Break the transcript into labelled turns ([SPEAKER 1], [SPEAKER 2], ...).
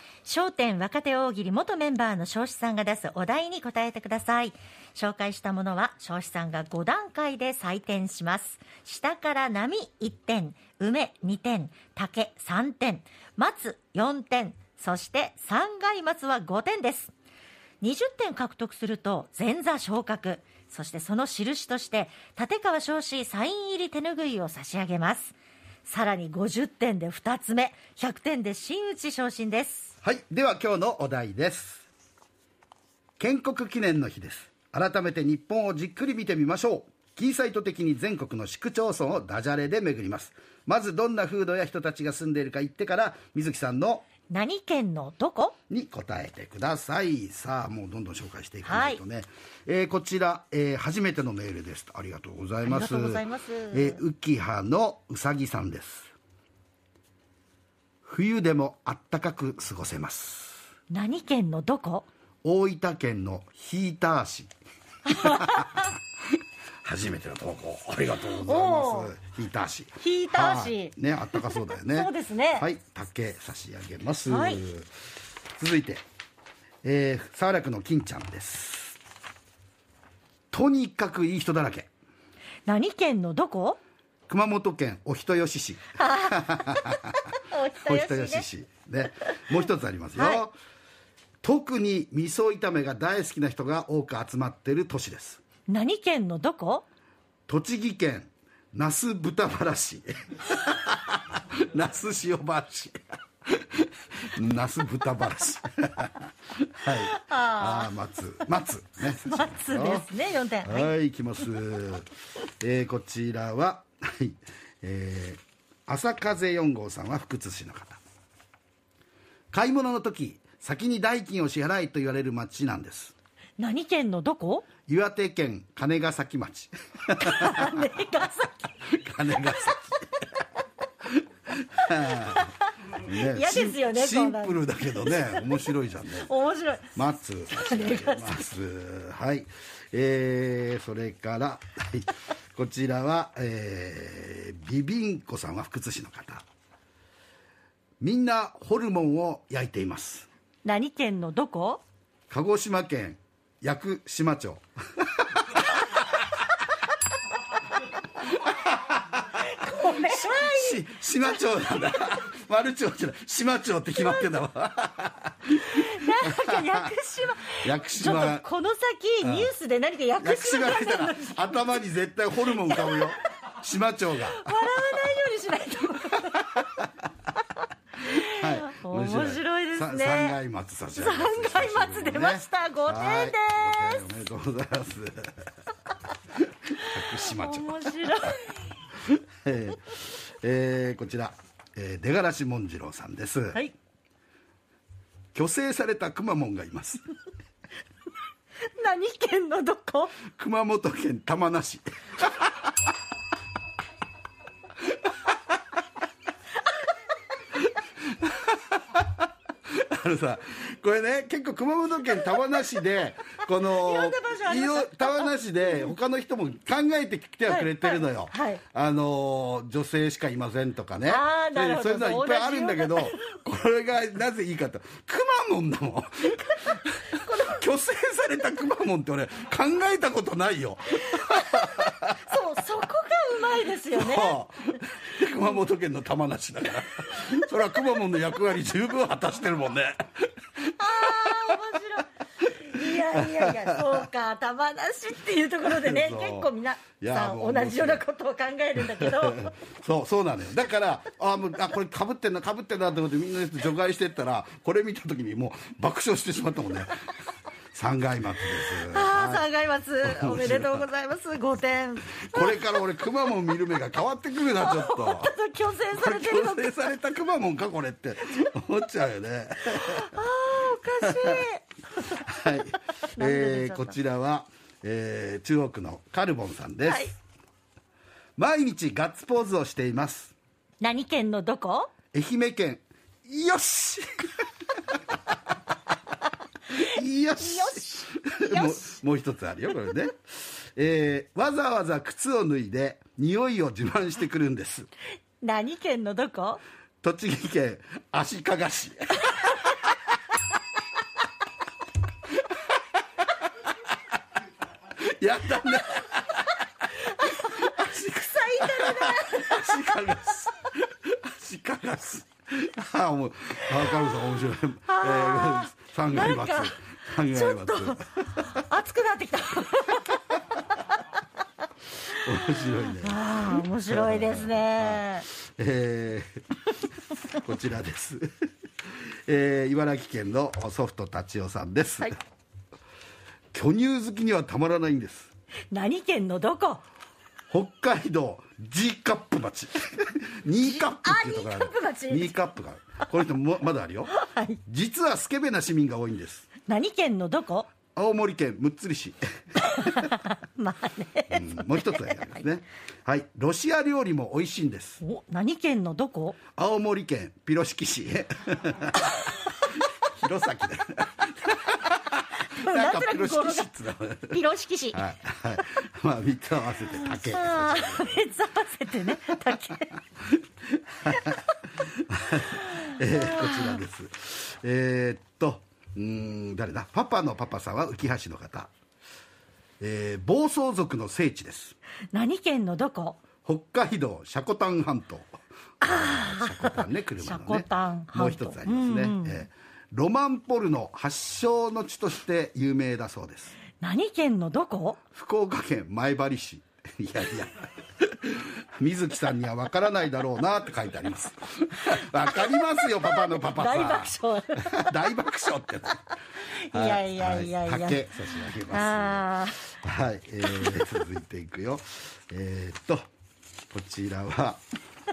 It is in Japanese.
[SPEAKER 1] 焦点若手大喜利元メンバーの彰子さんが出すお題に答えてください紹介したものは彰子さんが5段階で採点します下から波1点梅2点竹3点松4点そして三階松は5点です20点獲得すると前座昇格そしてその印として立川彰子サイン入り手ぬぐいを差し上げますさらに50点で2つ目100点で真打ち昇進です
[SPEAKER 2] はい、では今日のお題です。建国記念の日です。改めて日本をじっくり見てみましょう。キーサイト的に全国の市区町村をダジャレで巡ります。まずどんな風土や人たちが住んでいるか言ってから、水木さんの
[SPEAKER 1] 何県のどこ
[SPEAKER 2] に答えてください。さあ、もうどんどん紹介していかないとね。えーこちら、えー初めてのメールです。ありがとうございます。
[SPEAKER 1] ありがとうございます
[SPEAKER 2] えー、ウキハのうさぎさんです。冬でもあったかく過ごせます。
[SPEAKER 1] 何県のどこ
[SPEAKER 2] 大分県のヒーター 市初めての投稿ありがとうございますヒーター市
[SPEAKER 1] ヒーター市
[SPEAKER 2] はいねあったかそうだよね
[SPEAKER 1] そうですね
[SPEAKER 2] はい竹差し上げます、
[SPEAKER 1] はい
[SPEAKER 2] 続いて、えー、沢良区の金ちゃんですとにかくいい人だらけ
[SPEAKER 1] 何県のどこ
[SPEAKER 2] 熊本県お人よし市
[SPEAKER 1] お
[SPEAKER 2] お人よし市ねもう一つありますよ、
[SPEAKER 1] はい
[SPEAKER 2] 特に味噌炒めが大好きな人が多く集まってる都市です
[SPEAKER 1] 何県のどこ
[SPEAKER 2] 栃木県那須豚バラ市 那須塩原市 那須豚バラ市 はいああ松松ね
[SPEAKER 1] 松ですね4点はい
[SPEAKER 2] はい、行きます。えーこちらは、はい、えー朝風4号さんは福津市の方。買い物の時、先に代金を支払いと言われる町なんです。
[SPEAKER 1] 何県のどこ
[SPEAKER 2] 岩手県金ヶ崎町。
[SPEAKER 1] 金ヶ
[SPEAKER 2] 金ヶ崎。ね
[SPEAKER 1] 嫌ですよね
[SPEAKER 2] シン
[SPEAKER 1] こうなる
[SPEAKER 2] シンプルだけどね、面白いじゃんね。
[SPEAKER 1] 面白い
[SPEAKER 2] 松松はいえー、それから、はい、こちらは、えー、ビビンコさんは福津市の方みんなホルモンを焼いています
[SPEAKER 1] 何県のどこ
[SPEAKER 2] 鹿児島県屋久島町
[SPEAKER 1] これは
[SPEAKER 2] し島町なんだ 丸町じゃない島町って決まってんだわ
[SPEAKER 1] なんか屋久島
[SPEAKER 2] 屋久島
[SPEAKER 1] ちょっとこの先ニュースで何か屋久
[SPEAKER 2] 屋久島
[SPEAKER 1] 島
[SPEAKER 2] が
[SPEAKER 1] が
[SPEAKER 2] い
[SPEAKER 1] 出
[SPEAKER 2] た
[SPEAKER 1] たら
[SPEAKER 2] ら 頭に絶対ホルモン浮かぶ よ島町が
[SPEAKER 1] 笑わないようにしない と
[SPEAKER 2] はい、
[SPEAKER 1] 面白いです
[SPEAKER 2] さ
[SPEAKER 1] ね
[SPEAKER 2] 三階松差し上げます
[SPEAKER 1] 三階松出ました5点です
[SPEAKER 2] はいおめでとうございます。福島 町、
[SPEAKER 1] 面白い
[SPEAKER 2] えーえーこちら、えー、出がらし文次郎さんです。
[SPEAKER 1] はい
[SPEAKER 2] 虚勢されたくまモンがいます。
[SPEAKER 1] 何県のどこ
[SPEAKER 2] 熊本県玉名市。あのさこれね結構熊本県玉名市でこの
[SPEAKER 1] いろんな場所あります
[SPEAKER 2] いろ玉名市で他の人も考えてきてはくれてるのよ、
[SPEAKER 1] はいはい
[SPEAKER 2] あの女性しかいませんとかね
[SPEAKER 1] あーなるほど
[SPEAKER 2] そういうのはいっぱいあるんだけど
[SPEAKER 1] 同
[SPEAKER 2] これがなぜいいかとくまモンだもん虚勢されたくまモンって俺考えたことないよ
[SPEAKER 1] そうそこがうまいですよね
[SPEAKER 2] はあで熊本県の玉名市だからそれはくまモンの役割十分果たしてるもんね
[SPEAKER 1] 面白いいやいやいやそうか玉なしっていうところでね
[SPEAKER 2] そう
[SPEAKER 1] 結構皆
[SPEAKER 2] いや
[SPEAKER 1] さ
[SPEAKER 2] も
[SPEAKER 1] ん
[SPEAKER 2] う
[SPEAKER 1] 同じようなことを考えるんだけど
[SPEAKER 2] そうそうなのよだからあもうあこれかぶってんなかぶってんなと思ってみんなで除外してったらこれ見た時にもう爆笑してしまったもんね 三階松です
[SPEAKER 1] ああがいますおめでとうございます5点
[SPEAKER 2] これから俺くまモン見る目が変わってくるなちょっと
[SPEAKER 1] 強制
[SPEAKER 2] こ
[SPEAKER 1] さ
[SPEAKER 2] れ
[SPEAKER 1] れてるの
[SPEAKER 2] 強制されたくまモンかこれって思っちゃうよね
[SPEAKER 1] おかしい
[SPEAKER 2] はい、えーこちらは、えー中央区のカルボンさんです、
[SPEAKER 1] はい
[SPEAKER 2] 毎日ガッツポーズをしています
[SPEAKER 1] 何県のどこ
[SPEAKER 2] 愛媛県よしよしもうもう一つあるよこれね、えーわざわざ靴を脱いで匂いを自慢してくるんです
[SPEAKER 1] 何県のどこ
[SPEAKER 2] 栃木県足利市 やったね
[SPEAKER 1] 臭いだろ
[SPEAKER 2] 足利市足利市ああもうあカルさん面白い、
[SPEAKER 1] あ
[SPEAKER 2] えー、3月
[SPEAKER 1] なん
[SPEAKER 2] 末
[SPEAKER 1] か
[SPEAKER 2] 三
[SPEAKER 1] ちょ
[SPEAKER 2] 月
[SPEAKER 1] っと
[SPEAKER 2] 末面
[SPEAKER 1] 熱くなってきた
[SPEAKER 2] 白いね
[SPEAKER 1] ああ面白いですね
[SPEAKER 2] えー こちらです、えー茨城県のソフト達夫さんです、
[SPEAKER 1] はい
[SPEAKER 2] 巨乳好きにはたまらないんです
[SPEAKER 1] 何県のどこ
[SPEAKER 2] 北海道 G カップ 町2カップっていうところ
[SPEAKER 1] あ2カップ町
[SPEAKER 2] 2カップがあるこの人もまだあるよ、
[SPEAKER 1] はい
[SPEAKER 2] 実はスケベな市民が多いんです
[SPEAKER 1] 何県のどこ
[SPEAKER 2] 青森県むっつり市、
[SPEAKER 1] まあね
[SPEAKER 2] うんもう一つありますねはい、ロシア料理も美味しいんです
[SPEAKER 1] お何県のどこ
[SPEAKER 2] 青森県ピロシキ市 弘前だなんかピロシキ市っつうのは
[SPEAKER 1] ピロシキ市
[SPEAKER 2] い、はい、まあ3つ合わせて竹
[SPEAKER 1] ああ別合わせてね竹
[SPEAKER 2] えーこちらですえーっとうーん誰だパパのパパさんは浮橋の方えー暴走族の聖地です
[SPEAKER 1] 何県のどこ
[SPEAKER 2] 北海道シャコタン半島シャコタンね車のね
[SPEAKER 1] シャコタン半島
[SPEAKER 2] もう一つありますね、えーロマンポルの発祥の地として有名だそうです
[SPEAKER 1] 何県のどこ
[SPEAKER 2] 福岡県前張市 いやいや水木さんには分からないだろうなって書いてあります分かりますよパパのパパさん
[SPEAKER 1] 大爆笑
[SPEAKER 2] 大爆笑って
[SPEAKER 1] い
[SPEAKER 2] な
[SPEAKER 1] やいやいやいや
[SPEAKER 2] は竹差し上げま
[SPEAKER 1] ああ
[SPEAKER 2] すはい、えー、続いていくよえー、っとこちらは